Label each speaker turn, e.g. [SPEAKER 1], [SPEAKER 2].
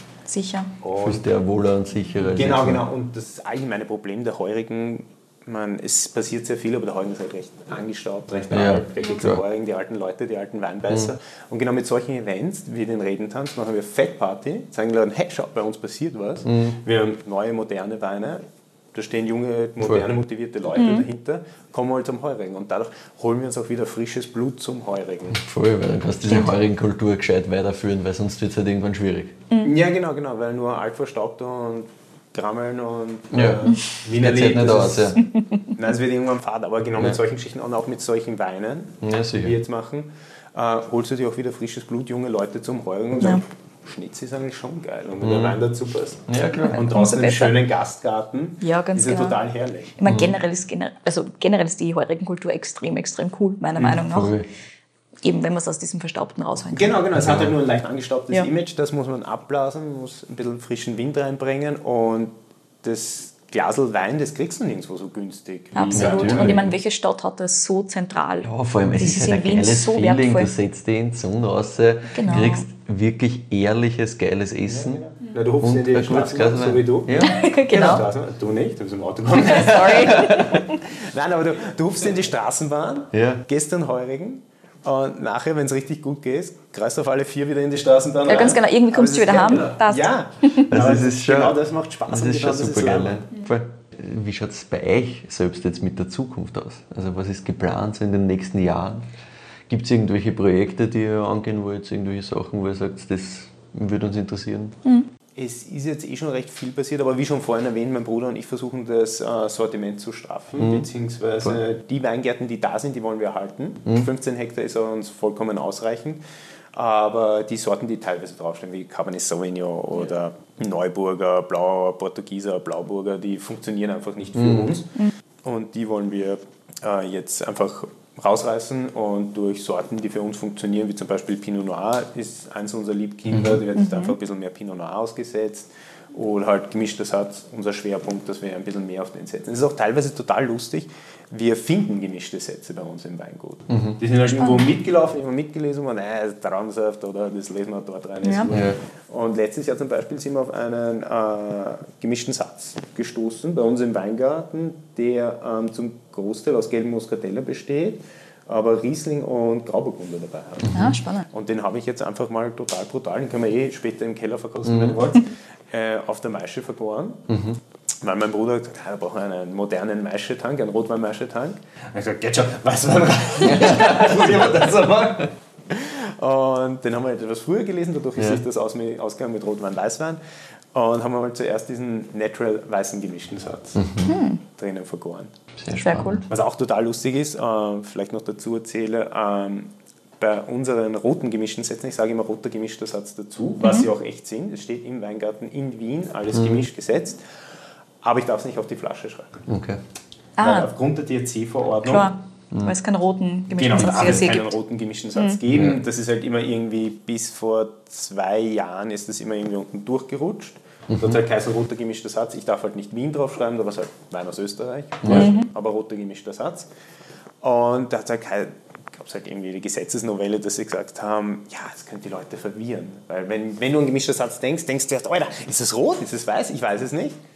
[SPEAKER 1] Sicher.
[SPEAKER 2] Dich auch wohler und sicherer.
[SPEAKER 3] Genau, genau. Und das allgemeine Problem der Heurigen, man, es passiert sehr viel, aber der Heurigen ist halt recht angestaubt, recht
[SPEAKER 2] Ja,
[SPEAKER 3] alt. Der geht zum Heurigen, die alten Leute, die alten Weinbeißer. Und genau mit solchen Events wie den Redentanz machen wir Fettparty, zeigen den Leuten, hey, schaut, bei uns passiert was. Wir haben neue, moderne Weine. Da stehen junge, moderne, motivierte Leute dahinter, kommen halt zum Heurigen. Und dadurch holen wir uns auch wieder frisches Blut zum Heurigen.
[SPEAKER 2] Voll, weil dann kannst du diese heurigen Kultur gescheit weiterführen, weil sonst wird es halt irgendwann schwierig.
[SPEAKER 3] Ja, genau, genau, weil nur alt verstaubter und Grammeln und
[SPEAKER 2] Ja.
[SPEAKER 3] äh, Wiener
[SPEAKER 2] Geht halt
[SPEAKER 3] Lied,
[SPEAKER 2] nicht aus,
[SPEAKER 3] ist-
[SPEAKER 2] ja.
[SPEAKER 3] Nein, es wird irgendwann fad, aber genau
[SPEAKER 2] Ja.
[SPEAKER 3] mit solchen Geschichten und auch mit solchen Weinen,
[SPEAKER 2] Ja,
[SPEAKER 3] die wir jetzt machen, äh, holst du dir auch wieder frisches Blut, junge Leute zum Heulen und
[SPEAKER 1] Ja.
[SPEAKER 3] Schnitz ist eigentlich schon geil und wenn der Wein dazu passt.
[SPEAKER 2] Mhm. Ja, klar.
[SPEAKER 3] Und draußen im schönen Gastgarten
[SPEAKER 1] Ja, ganz
[SPEAKER 3] ist ja
[SPEAKER 1] genau.
[SPEAKER 3] total herrlich.
[SPEAKER 1] Ich meine, generell ist, gener also generell ist die heurigen Kultur extrem, extrem cool, meiner Meinung nach.
[SPEAKER 2] Voll.
[SPEAKER 1] Eben, wenn man es aus diesem Verstaubten rausholen kann.
[SPEAKER 3] Genau, genau. Es hat halt nur ein leicht angestaubtes
[SPEAKER 1] Ja.
[SPEAKER 3] Image, das muss man abblasen, muss ein bisschen frischen Wind reinbringen und das Glasel Wein, das kriegst du nirgendwo so günstig.
[SPEAKER 1] Absolut.
[SPEAKER 3] in
[SPEAKER 1] Und ich meine, welche Stadt hat das so zentral?
[SPEAKER 2] Ja, vor allem, es
[SPEAKER 1] Das
[SPEAKER 2] ist,
[SPEAKER 1] ist
[SPEAKER 2] halt
[SPEAKER 1] in
[SPEAKER 2] ein
[SPEAKER 1] Wien
[SPEAKER 2] geiles
[SPEAKER 1] so
[SPEAKER 2] Feeling.
[SPEAKER 1] wertvoll.
[SPEAKER 2] Du setzt dich in die Sonne raus,
[SPEAKER 1] Genau.
[SPEAKER 2] kriegst wirklich ehrliches, geiles Essen.
[SPEAKER 3] Na, du hupfst
[SPEAKER 2] Und
[SPEAKER 3] in die
[SPEAKER 2] ein gutes
[SPEAKER 3] Straßenbahn,
[SPEAKER 2] Glas
[SPEAKER 3] so wie du.
[SPEAKER 2] Ja.
[SPEAKER 1] Genau.
[SPEAKER 3] Du nicht, du bist im Auto gekommen.
[SPEAKER 1] Sorry.
[SPEAKER 3] Nein, aber du, du hupfst in die Straßenbahn,
[SPEAKER 2] Ja.
[SPEAKER 3] gehst Heurigen und nachher, wenn es richtig gut geht, kreist du auf alle vier wieder in die Straßenbahn
[SPEAKER 1] Ja, ganz
[SPEAKER 3] rein.
[SPEAKER 1] genau. Irgendwie kommst du
[SPEAKER 3] ist
[SPEAKER 1] wieder heim, passt.
[SPEAKER 3] Ja,
[SPEAKER 2] Also
[SPEAKER 3] aber
[SPEAKER 2] es ist schon,
[SPEAKER 3] genau das macht Spaß.
[SPEAKER 2] Das
[SPEAKER 3] und
[SPEAKER 2] ist
[SPEAKER 3] genau
[SPEAKER 2] schon
[SPEAKER 3] das
[SPEAKER 2] super
[SPEAKER 3] ist
[SPEAKER 2] geil. Ne? Wie schaut es bei euch selbst jetzt mit der Zukunft aus? Also was ist geplant so in den nächsten Jahren? Gibt es irgendwelche Projekte, die ihr angehen wollt, irgendwelche Sachen, wo ihr sagt, das würde uns interessieren?
[SPEAKER 3] Es ist jetzt eh schon recht viel passiert, aber wie schon vorhin erwähnt, mein Bruder und ich versuchen das äh, Sortiment zu straffen, beziehungsweise die Weingärten, die da sind, die wollen wir erhalten. 15 Hektar ist uns vollkommen ausreichend, aber die Sorten, die teilweise draufstehen, wie Cabernet Sauvignon oder Neuburger, Blauer, Portugieser, Blauburger, die funktionieren einfach nicht für uns. Und die wollen wir äh, jetzt einfach rausreißen und durch Sorten, die für uns funktionieren, wie zum Beispiel Pinot Noir, ist eins unserer Liebkinder, die wird jetzt einfach ein bisschen mehr Pinot Noir ausgesetzt. Oder halt gemischter Satz, unser Schwerpunkt, dass wir ein bisschen mehr auf den setzen. Es ist auch teilweise total lustig. Wir finden gemischte Sätze bei uns im Weingut. Die sind halt irgendwo mitgelaufen, irgendwo mitgelesen worden, äh, das Traumsaft oder das lesen wir dort rein.
[SPEAKER 1] Ja.
[SPEAKER 2] Ja.
[SPEAKER 3] Und letztes Jahr zum Beispiel sind wir auf einen äh, gemischten Satz gestoßen bei uns im Weingarten, der ähm, zum Großteil aus gelben Muscatella besteht, aber Riesling und Grauburgunder dabei hat.
[SPEAKER 1] Ah, spannend.
[SPEAKER 3] Und den habe ich jetzt einfach mal total brutal, den können wir eh später im Keller verkosten,
[SPEAKER 2] Mhm.
[SPEAKER 3] wenn ihr wollt, äh, auf der Maische vergoren. Weil mein Bruder hat gesagt, ah, wir brauchen einen modernen Maischetank, einen Rotwein-Maischetank. Ich habe gesagt, geht schon, rein. Das einmal. Und den haben wir etwas früher gelesen, dadurch ist
[SPEAKER 2] Ja.
[SPEAKER 3] sich das aus, ausgegangen mit Rotwein, Weißwein. Und haben wir mal zuerst diesen natural weißen gemischten Satz drinnen vergoren.
[SPEAKER 2] Sehr,
[SPEAKER 1] Sehr cool.
[SPEAKER 3] Was auch total lustig ist, äh, vielleicht noch dazu erzähle, ähm, bei unseren roten gemischten Sätzen, ich sage immer roter gemischter Satz dazu, was sie auch echt sind, es steht im Weingarten in Wien, alles gemischt gesetzt. Aber ich darf es nicht auf die Flasche schreiben.
[SPEAKER 2] Okay.
[SPEAKER 3] Weil
[SPEAKER 1] Ah,
[SPEAKER 3] aufgrund der DRC-Verordnung
[SPEAKER 1] klar. Weil es keinen roten
[SPEAKER 3] Genau,
[SPEAKER 1] gemischten
[SPEAKER 3] da
[SPEAKER 1] Satz DRC
[SPEAKER 3] keinen
[SPEAKER 1] gibt.
[SPEAKER 3] roten gemischten Satz geben. Das ist halt immer irgendwie, bis vor zwei Jahren ist das immer irgendwie unten durchgerutscht. Dort halt Kaiser roter gemischter Satz. Ich darf halt nicht Wien draufschreiben, da war es halt Wein aus Österreich, aber roter gemischter Satz. Und da hat halt gab es halt irgendwie die Gesetzesnovelle, dass sie gesagt haben, ja, das könnte die Leute verwirren. Weil wenn, wenn du an gemischter Satz denkst, denkst du erst, Alter, ist es rot, ist es weiß? Ich weiß es nicht.